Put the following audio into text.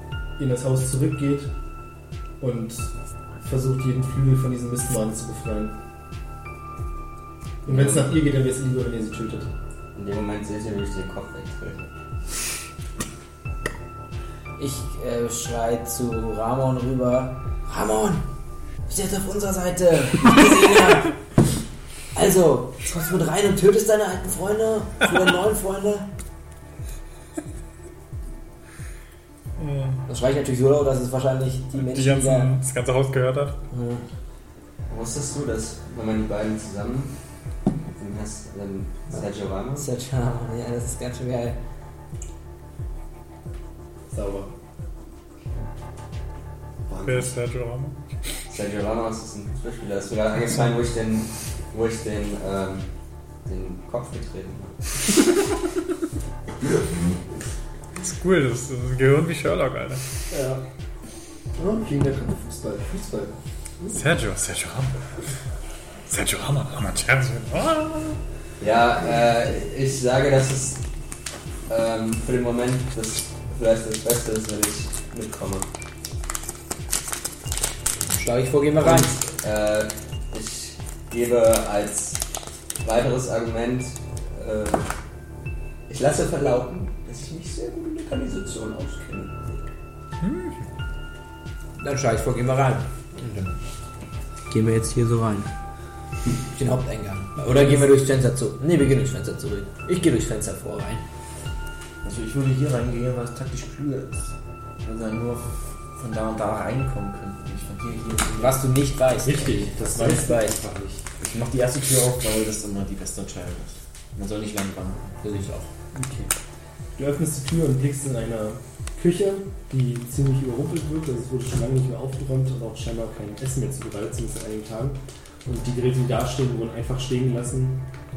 ihr in das Haus zurückgeht und versucht, jeden Flügel von diesem Mistmann zu befreien. Und wenn es nach ihr geht, dann wäre es lieber, wenn ihr sie tötet. In dem Moment seht ihr, wie ich den Kopf wegdrehe. Ich äh, schrei zu Ramon rüber. Ramon! Bist jetzt auf unserer Seite! wie ich gesehen hab. Also, jetzt kommst du mit rein und tötest deine alten Freunde für deine neuen Freunde. Das schrei ich natürlich so laut, dass es wahrscheinlich die Menschen, Äh, Die die da... ganzen, das ganze Haus gehört hat. Hm. Wusstest du, dass wenn man die beiden zusammen, dann hast dann ähm, Sergio Ramos. Sir Charmon, ja, das ist ganz schön geil. Sauber. Wer ist der Drama? Sergio Ramos ist ein Schauspieler. Ist mir gerade eingefallen, wo ich den, wo ich den, ähm, den Kopf getreten habe. Das ist cool, das ist ein Gehirn wie Sherlock, Alter. Ja. Und gegen der Kampf Fußball. Fußball. Sergio, Sergio Rama. Sergio Rama, Rama Sergio. Ah. Ja, äh, ich sage, dass es ähm, für den Moment das vielleicht das Beste ist, wenn ich mitkomme. Schlage ich vor, gehen wir rein. Äh, ich gebe als weiteres Argument, äh, ich lasse verlauten, dass ich mich sehr gut in der Kanalisation auskenne. Dann schlage ich vor, gehen wir rein. Gehen wir jetzt hier so rein. Den Haupteingang. Oder gehen wir durchs Fenster zu? Ne, wir gehen durchs Fenster zurück. Ich gehe durchs Fenster vor rein. Also ich würde hier reingehen, weil es taktisch klüger ist. Weil wir dann nur von da und da reinkommen können. Ich von hier, hier, hier. Was du nicht weißt. Richtig, das Was du weiß nicht ich weißt. einfach nicht. Ich mach die erste Tür auf, weil das immer die beste Entscheidung ist. Man soll nicht lang dran. Das ist auch. Du öffnest die Tür und blickst in einer Küche, die ziemlich überrumpelt wird. Also es wurde schon lange nicht mehr aufgeräumt und auch scheinbar kein Essen mehr zubereitet, zumindest an einigen Tagen. Und die Geräte, die da stehen, wurden einfach stehen gelassen.